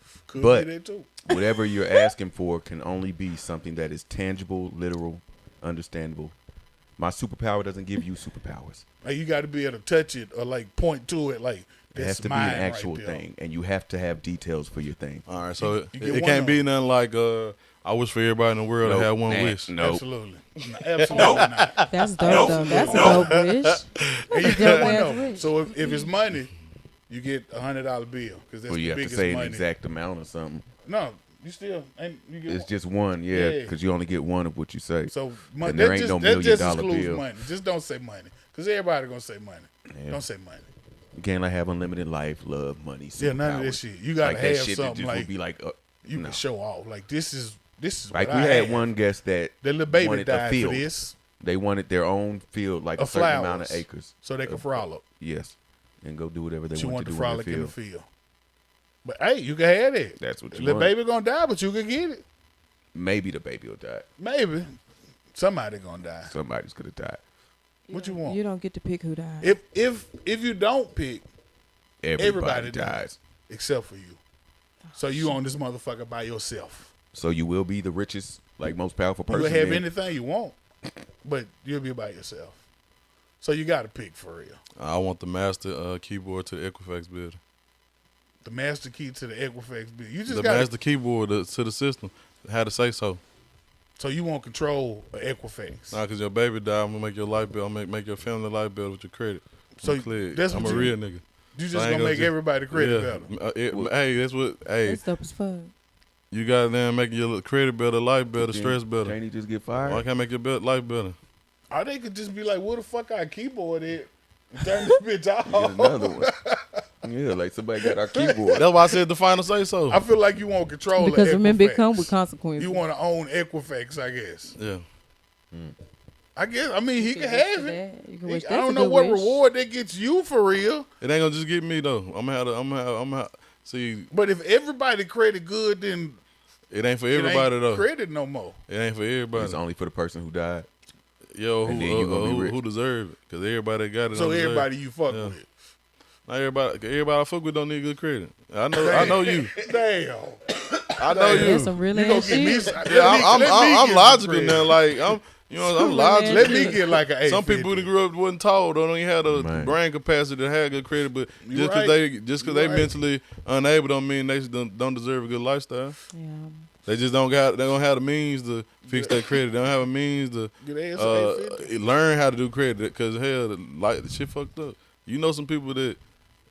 could but- be that too. Whatever you're asking for can only be something that is tangible, literal, understandable. My superpower doesn't give you superpowers. Like you got to be able to touch it or like point to it. Like It has that's to be mine an actual right there. thing, and you have to have details for your thing. All right, so you it, get it one can't of be them. nothing like uh, I wish for everybody in the world to have one Nah, wish. No, Absolutely, no, absolutely not. That's dope, though. That's a dope wish. And you That's a get dope one ass of them. wish. So if, if it's money, you get a hundred dollar bill because that's well, the you have to biggest say an money. exact amount or something. No, you still ain't you get. It's one. just one, yeah, Yeah. because you only get one of what you say. so money. and there that ain't just, no that million just dollar excludes bill. money. Just don't say money because everybody gonna say money. Yeah. Don't say money. You can't like have unlimited life, love, money. Yeah, none of that superpowers. shit. You gotta like have that shit that something just like would be like uh, you no. can show off. Like this is this is Like what we I had one guest that The little baby wanted a died for field. this, They wanted their own field, like Of a certain amount of flowers. acres. so they can Of- frolic. Yes, and go do whatever they She want want to to do frolic in in the the field. field. But hey, you can have it. That's what you The want. baby gonna die, but you can get it. Maybe the baby will die. Maybe somebody gonna die. Somebody's gonna die. What you want? You don't get to pick who dies. if if if you don't pick, Everybody, everybody dies. dies except for you. So you on this motherfucker by yourself. So you will be the richest, like most powerful person. You'll have then. anything you want, but you'll be by yourself. So you got to pick for real. I want the master uh, keyboard to the Equifax building. The master key to the Equifax bill. You just The got master keyboard to, to the system. How to say so? so you want control of Equifax. Nah, cause your baby died. I'm gonna make your life better. I'm gonna make, make your family life better with your credit. So I'm clear. that's I'm what a you- real nigga. you just I ain't gonna gonna make just- everybody credit better. yeah. Uh, it- hey, that's what. Hey, That's dope as fuck. you got them making your credit better, life better, Then stress better. Can't he just get Why fired? can't I make your be- life better? Or they could just be like, "Where the fuck our keyboard at? Turn this bitch Get off." another one. yeah, like somebody got our keyboard. That's why I said the final say so. I feel like you want control of Because remember, it Equifax. come with consequences. You want to own Equifax, I guess. yeah. I guess. I mean, he You can wish for have it. that. You can wish- I that's a don't know good what wish. reward that gets you for real. It ain't gonna just get me though. I'm gonna have. To, I'm gonna. Have, I'm gonna have, see. But if everybody credit good, then It ain't for it ain't everybody though. credit no more. It ain't for It's everybody. only for the person who died. Yo, who, And then you uh, gonna be uh, who, rich. who deserve it? Because everybody that got it. So don't deserve everybody it. you fuck Yeah. with. Not everybody. 'cause Everybody I fuck with don't need good credit. I know. I know you. Damn. I know you. That's some real You gonna ass get me? shit. some- Yeah, let me- I'm, let I'm, me get I'm, I'm some logical credit. now. Like I'm, you know, I'm Man. logical. Let me get like a. Some people who 850. grew up wasn't tall, though, don't even have the Man. brain capacity to have good credit. But You just right. because they just You because they right. mentally unable don't mean they don't, don't deserve a good lifestyle. Yeah. They just don't got they don't have the means to fix their credit. They don't have a means to Get their ass uh, 850. learn how to do credit. Cause hell, the, like the shit fucked up. You know some people that